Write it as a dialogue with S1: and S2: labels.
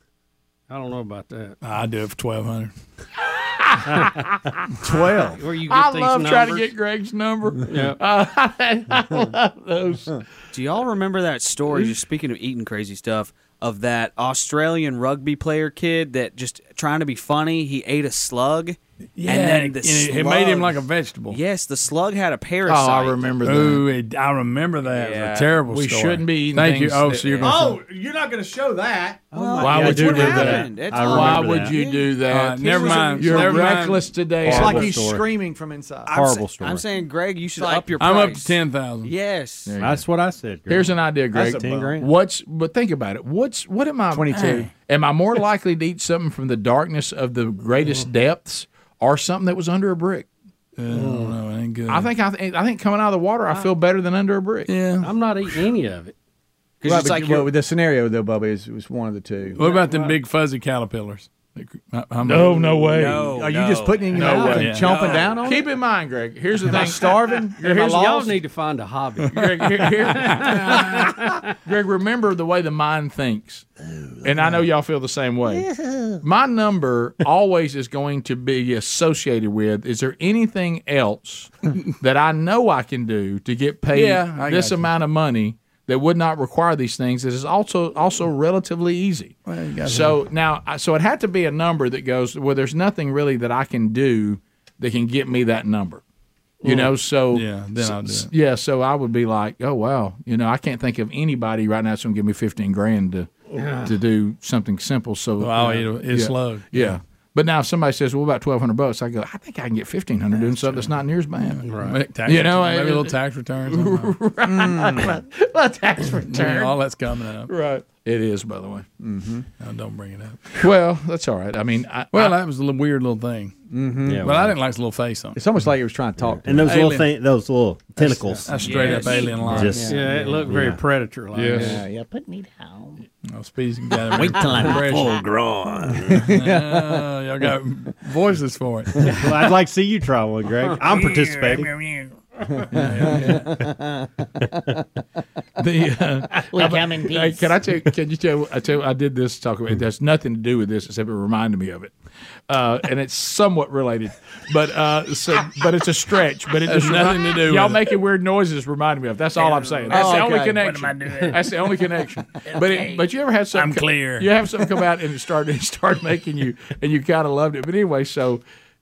S1: I don't know about that.
S2: I do it for twelve hundred.
S1: Twelve. Where you
S2: Oh,
S1: get
S3: I
S1: these
S3: love trying to
S1: numbers.
S3: get Greg's number.
S1: Yeah.
S3: Uh, I love those.
S4: Do y'all remember that story? Just speaking of eating crazy stuff, of that Australian rugby player kid that just trying to be funny, he ate a slug.
S2: Yeah,
S4: and then the
S2: and it- it made him
S4: slug-
S2: like a vegetable.
S4: Yes, the slug
S3: Oh,
S4: had a parasite.
S2: Ooh, it- I remember that. It
S4: Yeah.
S2: was a terrible
S4: We
S2: story.
S4: shouldn't be eating
S2: Thank you.
S4: things
S2: Oh,
S4: that-
S2: so you're going
S5: Oh, you're not going to show that.
S3: Why would you do that? Why would you do
S2: All
S3: that?
S2: right, never mind.
S3: You're
S2: Never mind.
S3: reckless today.
S2: It's
S3: Adler.
S2: like you
S6: story.
S5: Screaming from inside.
S3: I'm Horrible sa-
S4: I'm
S3: story.
S4: saying, Greg, you should up your price.
S2: I'm up to ten thousand.
S4: Yes.
S3: There you
S6: That's what I said. Greg.
S3: Here's an idea, Greg.
S6: That's a Ten bum. grand.
S3: What's but think about it. What's what am I?
S2: 22.
S3: Am I more likely to eat something from the darkness of the
S6: Mm.
S3: greatest depths, or something that was under a brick?
S2: Uh, I don't know. It ain't good.
S3: I think I, th- I think coming out of the water, I feel better than under a brick.
S2: Yeah,
S1: I'm not eating any of it.
S5: Right, but you- well, the scenario though, Bubba, is was one of the two.
S2: What about them big fuzzy caterpillars? How- how
S3: No,
S2: much-
S3: no way. No,
S5: Are you just putting it in your
S2: No
S5: mouth
S2: way.
S5: and chomping down on
S3: Keep in mind, Greg. Here's the
S5: Am
S3: thing.
S5: I starving?
S3: Here's-
S5: Am I lost?
S1: Y'all need to find a hobby.
S3: Greg, here- here- Greg, remember the way the mind thinks. And I know y'all feel the same way. My number always is going to be associated with is there anything else that I know I can do to get paid
S2: Yeah, I
S3: this
S2: got you.
S3: amount of money that would not require these things that is also also relatively easy. So now, I- so it had to be a number that goes well. There's nothing really that I can do that can get me that number. You
S2: Mm.
S3: know, so
S2: Yeah, then
S3: so-
S2: I'll do it.
S3: Yeah, so I would be like, oh wow, you know, I can't think of anybody right now that's gonna give me fifteen grand to
S2: Yeah.
S3: to do something simple. So
S2: Well, I'll
S3: you know,
S2: eat a- it's
S3: yeah,
S2: slug.
S3: Yeah.
S2: Yeah.
S3: But now if somebody says, "Well, about twelve hundred bucks," I go, "I think I can get fifteen hundred doing something that's not near as bad."
S2: Make Tax
S3: You know,
S2: return-
S3: I-
S2: maybe a little tax returns. I don't know.
S3: Well, tax
S2: Yeah,
S3: return.
S2: all that's coming up.
S3: Right. It is, by the way.
S2: Mm-hmm. don't bring it up.
S3: Well, that's all right. I mean, I,
S2: Well,
S3: I-
S2: that was a little weird little thing.
S5: Mm-hmm.
S2: but I didn't like his little face on it.
S5: It's almost like he was trying to talk. To
S2: And
S5: him.
S2: those little Alien. thing-
S6: those little
S2: That's- that's straight up alien line.
S5: Just-
S1: yeah, it looked very
S2: yeah.
S1: predator like.
S2: Yes. Yeah,
S1: yeah, put me
S2: No, Speedy's got
S1: Wait till I'm
S6: full grown.
S2: Uh, y'all got voices for it.
S6: well, I'd like to see you try one, Greg. I'm participating.
S2: Yeah, yeah, yeah.
S3: the, uh,
S2: Like,
S3: how
S2: I'm in
S3: about- hey,
S2: peace.
S3: Can I tell? Can you tell? I tell. I did this talk about. It has nothing to do with this except it reminded me of it, uh, and it's somewhat related. But uh, so, but it's a stretch. But it
S2: Has
S3: just
S2: nothing to do
S3: Y'all
S2: with it.
S3: making weird noises reminded me of. That's all I'm saying. That's
S2: Oh,
S3: the only
S2: okay.
S3: connection.
S2: What am I doing?
S3: That's the only connection. But it, but you ever had something?
S2: I'm clear.
S3: You have something come out and it started it started making you and you kind of loved it. But anyway, so.